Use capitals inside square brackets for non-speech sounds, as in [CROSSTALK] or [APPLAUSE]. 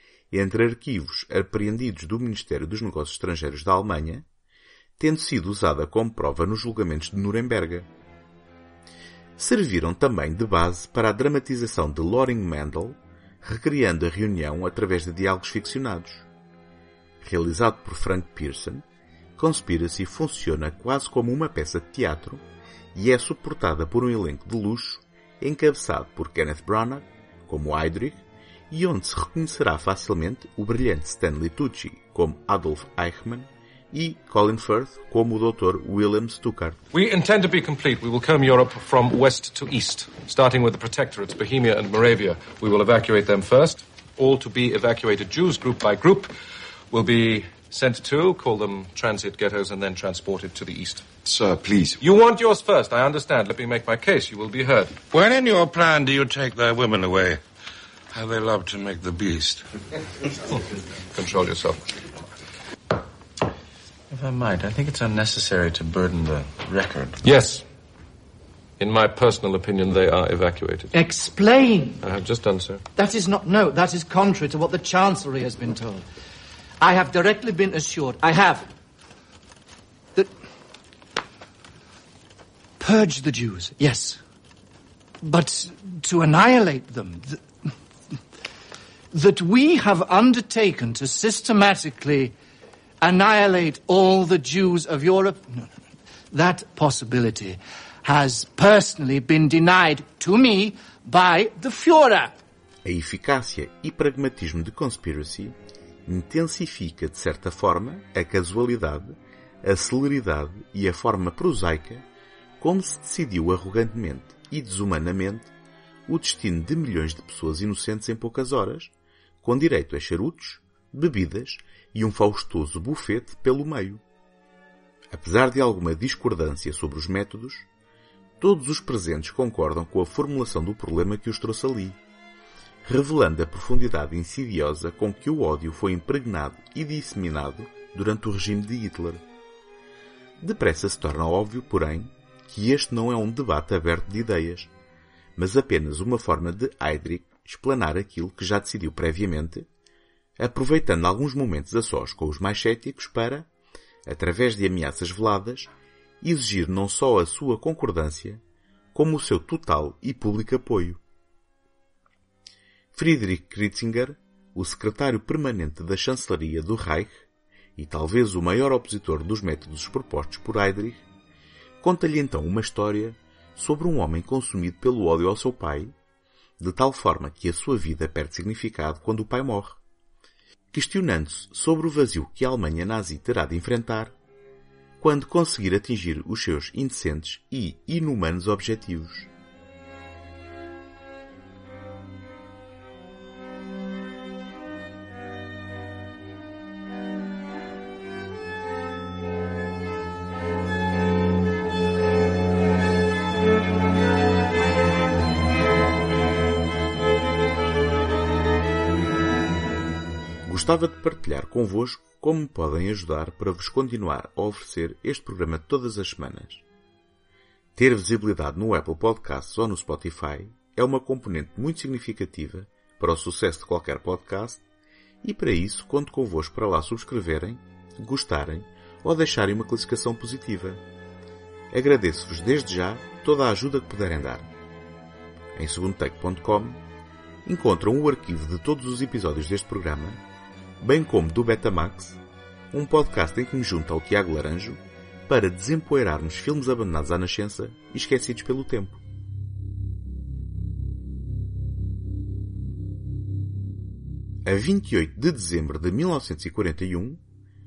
entre arquivos apreendidos do Ministério dos Negócios Estrangeiros da Alemanha, tendo sido usada como prova nos julgamentos de Nuremberg. Serviram também de base para a dramatização de Loring Mendel, recriando a reunião através de diálogos ficcionados. Realizado por Frank Pearson, Conspiracy funciona quase como uma peça de teatro e é suportada por um elenco de luxo encabeçado por Kenneth Branagh, como Heydrich, e onde se reconhecerá facilmente o brilhante Stanley Tucci, como Adolf Eichmann, e Colin Firth como o Dr. William Stuckart. We intend to be complete. We will comb Europe from west to east, starting with the protectorates, Bohemia and Moravia. We will evacuate them first. All to be evacuated Jews, group by group, will be sent to, call them transit ghettos, and then transported to the east. Sir, please. You want yours first, I understand. Let me make my case. You will be heard. When in your plan do you take their women away? How they love to make the beast. [LAUGHS] Control yourself. If I might, I think it's unnecessary to burden the record. Yes. In my personal opinion, they are evacuated. Explain. I have just done so. That is not, no, that is contrary to what the Chancellery has been told. I have directly been assured, I have, that. Purge the Jews, yes. But to annihilate them, th- that we have undertaken to systematically annihilate all the Jews of Europe, no, no, no. that possibility has personally been denied to me by the Führer. A eficácia e pragmatismo de Conspiracy intensifica, de certa forma, a casualidade, a celeridade e a forma prosaica como se decidiu arrogantemente e desumanamente o destino de milhões de pessoas inocentes em poucas horas, com direito a charutos, bebidas e um faustoso bufete pelo meio. Apesar de alguma discordância sobre os métodos, todos os presentes concordam com a formulação do problema que os trouxe ali, revelando a profundidade insidiosa com que o ódio foi impregnado e disseminado durante o regime de Hitler. Depressa se torna óbvio, porém, que este não é um debate aberto de ideias, mas apenas uma forma de Heydrich explanar aquilo que já decidiu previamente, aproveitando alguns momentos a sós com os mais céticos para, através de ameaças veladas, exigir não só a sua concordância, como o seu total e público apoio. Friedrich Kritzinger, o secretário permanente da chancelaria do Reich e talvez o maior opositor dos métodos propostos por Heydrich, conta-lhe então uma história sobre um homem consumido pelo ódio ao seu pai, de tal forma que a sua vida perde significado quando o pai morre. Questionando-se sobre o vazio que a Alemanha nazi terá de enfrentar quando conseguir atingir os seus indecentes e inumanos objetivos. Gostava de partilhar convosco como podem ajudar para vos continuar a oferecer este programa todas as semanas. Ter visibilidade no Apple Podcasts ou no Spotify é uma componente muito significativa para o sucesso de qualquer podcast e para isso conto convosco para lá subscreverem, gostarem ou deixarem uma classificação positiva. Agradeço-vos desde já toda a ajuda que puderem dar. Em segundotake.com encontram o arquivo de todos os episódios deste programa, bem como do Betamax, um podcast em que me junto ao Tiago Laranjo para desempoeirarmos filmes abandonados à nascença e esquecidos pelo tempo. A 28 de dezembro de 1941,